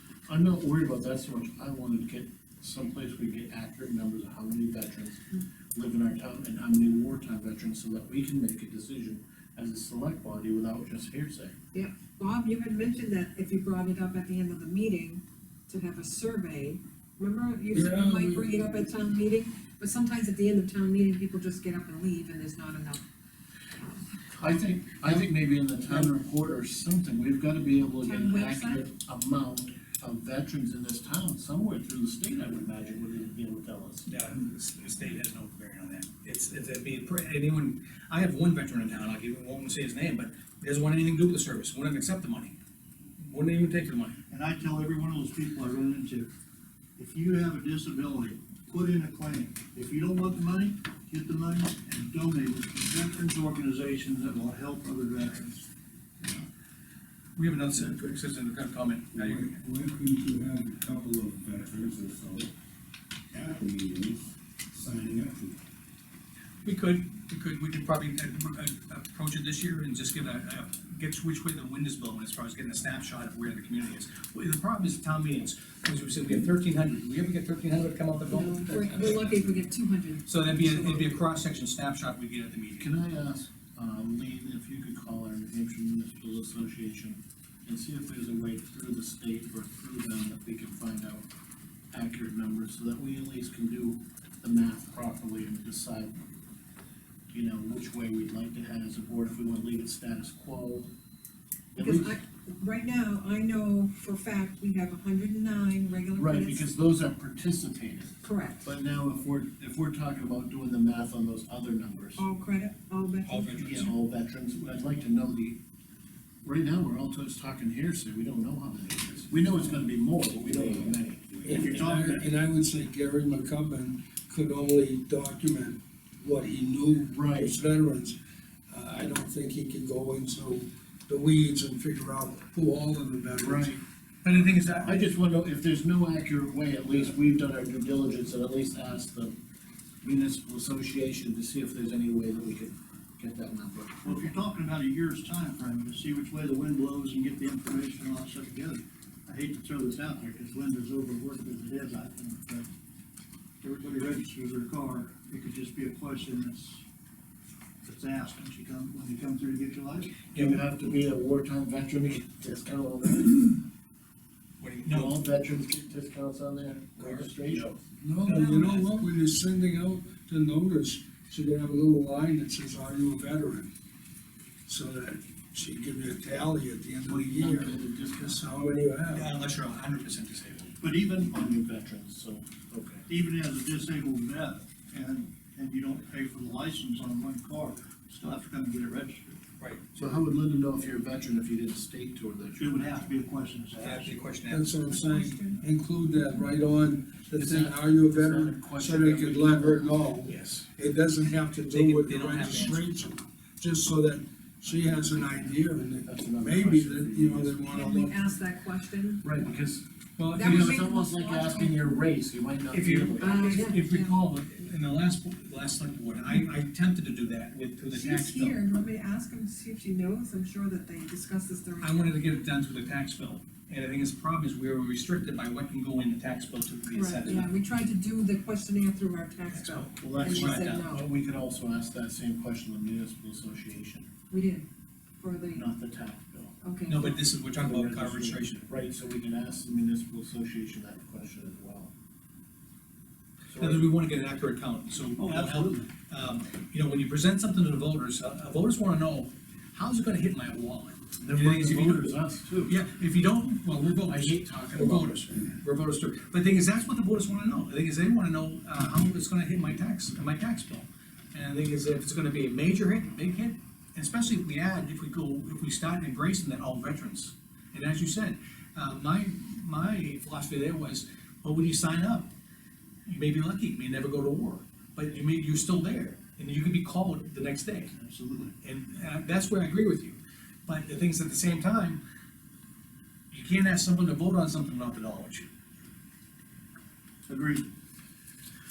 I'm not worried about that so much, I wanted to get someplace we get accurate numbers of how many veterans live in our town and how many wartime veterans, so that we can make a decision as a select body without just hearsay. Bob, you had mentioned that if you brought it up at the end of the meeting, to have a survey, remember, you said Yeah, you might we- bring it up at town meeting, but sometimes at the end of town meeting, people just get up and leave, and there's not enough. I think, I think maybe in the town report or something, we've gotta be able to get Town an website? accurate amount of veterans in this town, somewhere through the state, I would imagine, would be able to tell us. Yeah, the s- the state has no bearing on that. It's, it's, it'd be, pr- anyone, I have one veteran in town, I'll give, won't say his name, but he doesn't want anything to do with the service, wouldn't even accept the money. Wouldn't even take the money. And I tell every one of those people I run into, if you have a disability, put in a claim. If you don't want the money, get the money and donate it to veterans organizations that will help other veterans. We have another citizen, citizen to comment. Now Why you- why couldn't you have a couple of veterans or so at the meetings signing up to it? We could, we could, we could probably uh, uh, approach it this year and just give a, a- get which way the wind is blowing as far as getting a snapshot of where the community is. Well, The problem is town meetings, because we said we have thirteen hundred, do we ever get thirteen hundred to come out the You know, We're, vote? we're lucky if we get two hundred. So that'd be, a- it'd be a cross-section snapshot we get at the meeting. Can I ask, uh, Lee, if you could call our New Hampshire Municipal Association and see if there's a way through the state or through them that we can find out accurate numbers, so that we at least can do the math properly and decide, you know, which way we'd like to head as a board, if we wanna leave it status quo. At Because least- I, right now, I know for a fact, we have hundred and nine regular Right, minutes. because those are participating, Correct, but now if we're, if we're talking about doing the math on those other numbers. all credit, all All veterans. veterans. Yeah, all veterans, I'd like to know the, right now, we're all just talking hearsay, we don't know how many it is. We know it's gonna be more, but we don't know how many. And If you're I, talking, and I would say Gary McCubbin could only document what he knew Right. as veterans. Uh, I don't think he could go into the weeds and figure out who all of the veterans. But the thing is, I, I just wonder if there's no accurate way, at least we've done our due diligence and at least asked the municipal association to see if there's any way that we could get that number. well, if you're talking about a year's time frame, to see which way the wind blows and get the information and all that stuff together. I hate to throw this out there, because Linda's overworked as it is, I think, but everybody registers their car, it could just be a question that's, that's asked when she come, when you come through to get your license. You have to be a wartime veteran to get discount on that. what do you- Do all veterans get discounts on their registration? No, you know what, when you're sending out the notice, she could have a little line that says, are you a veteran? So that she'd give you a tally at the end of the You're year, not gonna get discounts that's how many you have. Yeah, unless you're hundred percent disabled. But even, on your veterans, so, okay. even as a disabled vet, and, and you don't pay for the license on one car, you still have to come and get it registered. Right. So how would Linda know if you're a veteran if you didn't state to her that It you're? would have to be a question that's That's asked. the question. That's what I'm saying, include that right on, the thing, are you a Is that a veteran? So question they that could we- let her know. Yes. It doesn't have to They- do with they the don't have to answer. registration, just so that she has an idea and That's that another maybe question that, for you you. know, they wanna Can we look. ask that question? Right, because, Well, That you would know, make it's the almost most like asking your race, you might not If be you, able to. Uh, yeah, if yeah. recall, in the last, last select board, I, I attempted to do that with, through the She's tax bill. here, you want me to ask him, see if she knows, I'm sure that they discussed this during. I wanted to get it done through the tax bill, and I think his problem is we were restricted by what can go in the tax bill to the Right, incentive. yeah, we tried to do the questionnaire through our tax bill, Well, and that's she right, said yeah. no, but we could also ask that same question to the municipal association, we did, for the, not the tax bill. okay. No, but this is, we're talking about car The registration. Right, so we can ask the municipal association that question as well. So Because we want to get an accurate count, so. that'll Oh, help. absolutely. Um, you know, when you present something to the voters, uh, voters want to know, how's it gonna hit my wallet? They're running voters, us too. Yeah, if you don't, well, we're voters. I hate talking We're about voters, we're voters too. But the thing is, that's what the voters wanna know. The thing is, they wanna know, uh, how it's gonna hit my tax, my tax bill. And the thing is, if it's gonna be a major hit, big hit, and especially if we add, if we go, if we start embracing that all veterans. And as you said, uh, my, my philosophy there was, well, when you sign up, you may be lucky, you may never go to war, but you may, you're still there, and you could be called the next day. Absolutely. And uh, that's where I agree with you. But the thing is, at the same time, you can't ask someone to vote on something without the knowledge. Agreed.